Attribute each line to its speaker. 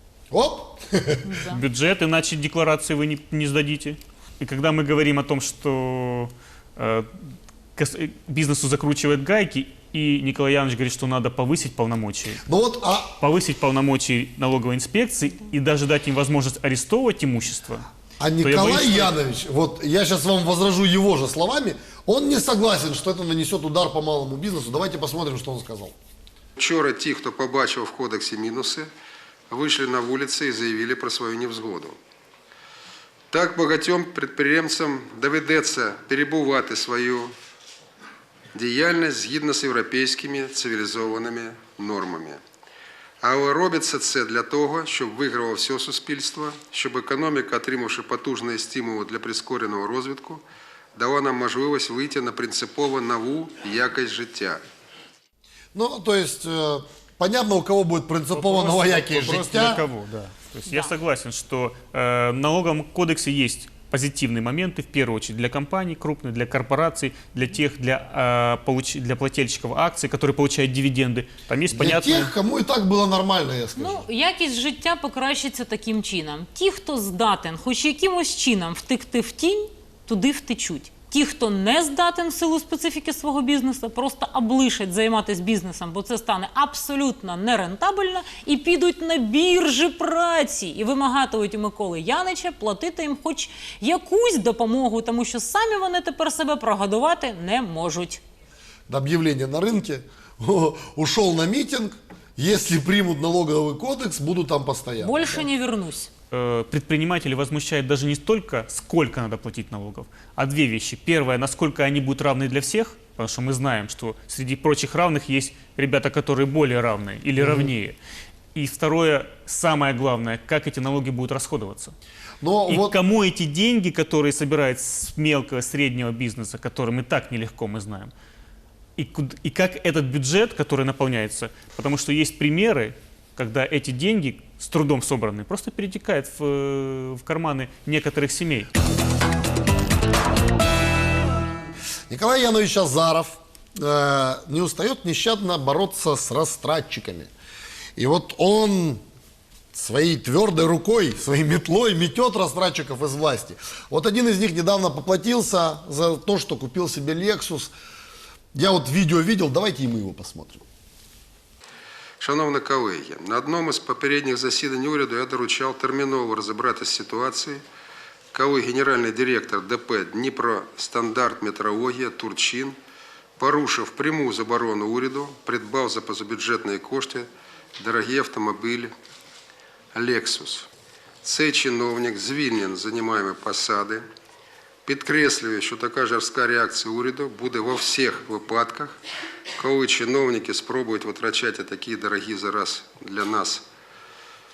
Speaker 1: Оп!
Speaker 2: Бюджет, иначе декларации вы не, не сдадите. И когда мы говорим о том, что э, э, бизнесу закручивают гайки, и Николай Янович говорит, что надо повысить полномочия.
Speaker 1: Ну вот, а...
Speaker 2: Повысить полномочия налоговой инспекции и даже дать им возможность арестовывать имущество.
Speaker 1: А Николай
Speaker 2: боюсь,
Speaker 1: Янович, вот я сейчас вам возражу его же словами, он не согласен, что это нанесет удар по малому бизнесу. Давайте посмотрим, что он сказал.
Speaker 3: Вчора ті, кто побачив в кодексі мінуси, вийшли на вулиці і заявили про свою невзгоду. Так багатьом підприємцям доведеться перебувати свою діяльність згідно з європейськими цивілізованими нормами. Але робиться це для того, щоб виграло все суспільство, щоб економіка, отримавши потужні стимули для прискореного розвитку, дала нам можливість вийти на принципово нову якість життя.
Speaker 1: Ну, то есть, э, Понятно, у кого будет принципово вопрос, двоякие
Speaker 2: вопрос
Speaker 1: життя.
Speaker 2: Для кого, да. То есть да. я согласен, что э, в налоговом кодексе есть позитивные моменты, в первую очередь для компаний крупных, для корпораций, для тех, для, э, получ... для плательщиков акций, которые получают дивиденды. Там есть
Speaker 1: для
Speaker 2: понятно...
Speaker 1: тих, кому и так было нормально, я скажу.
Speaker 4: Ну, якість життя покращиться таким чином. Ті, хто здатен хоч якимось чином втекти в тінь, туди втечуть. Ті, хто не здатен в силу специфіки свого бізнесу, просто облишать займатися бізнесом, бо це стане абсолютно нерентабельно, і підуть на біржі праці і вимагатимуть у Миколи Янича платити їм хоч якусь допомогу, тому що самі вони тепер себе прогодувати не можуть.
Speaker 1: Об'явлення на ринку ушов на мітинг, якщо приймуть налоговий кодекс, буду там постоянно.
Speaker 4: Більше не вернусь.
Speaker 2: Э, предприниматели возмущает даже не столько, сколько надо платить налогов, а две вещи. Первое, насколько они будут равны для всех, потому что мы знаем, что среди прочих равных есть ребята, которые более равные или равнее. И второе, самое главное, как эти налоги будут расходоваться.
Speaker 1: Но
Speaker 2: И
Speaker 1: вот
Speaker 2: кому эти деньги, которые собирают с мелкого, среднего бизнеса, которым и так нелегко мы знаем, и, и как этот бюджет, который наполняется, потому что есть примеры, когда эти деньги с трудом собранные просто перетекают в, э, в карманы некоторых семей.
Speaker 1: Николай Янович Азаров э, не устает нещадно бороться с растратчиками. И вот он своей твердой рукой, своей метлой метет растратчиков из власти. Вот один из них недавно поплатился за то, что купил себе Lexus. Я вот видео видел, давайте и мы его посмотрим.
Speaker 3: Шановные коллеги, на одном из попередних заседаний уряду я доручал доручав разобраться розібрати ситуацію, коли генеральный директор ДП Дніпро Стандарт Метрология Турчин порушив прямую заборону уряду, придбав за позабюджетні кошти дорогие автомобили Lexus. Цей чиновник звільнен з займаємої посади. Підкреслюю, що така жорстка реакція уряду буде во всіх випадках, коли чиновники спробують витрачати такі дорогі зараз для нас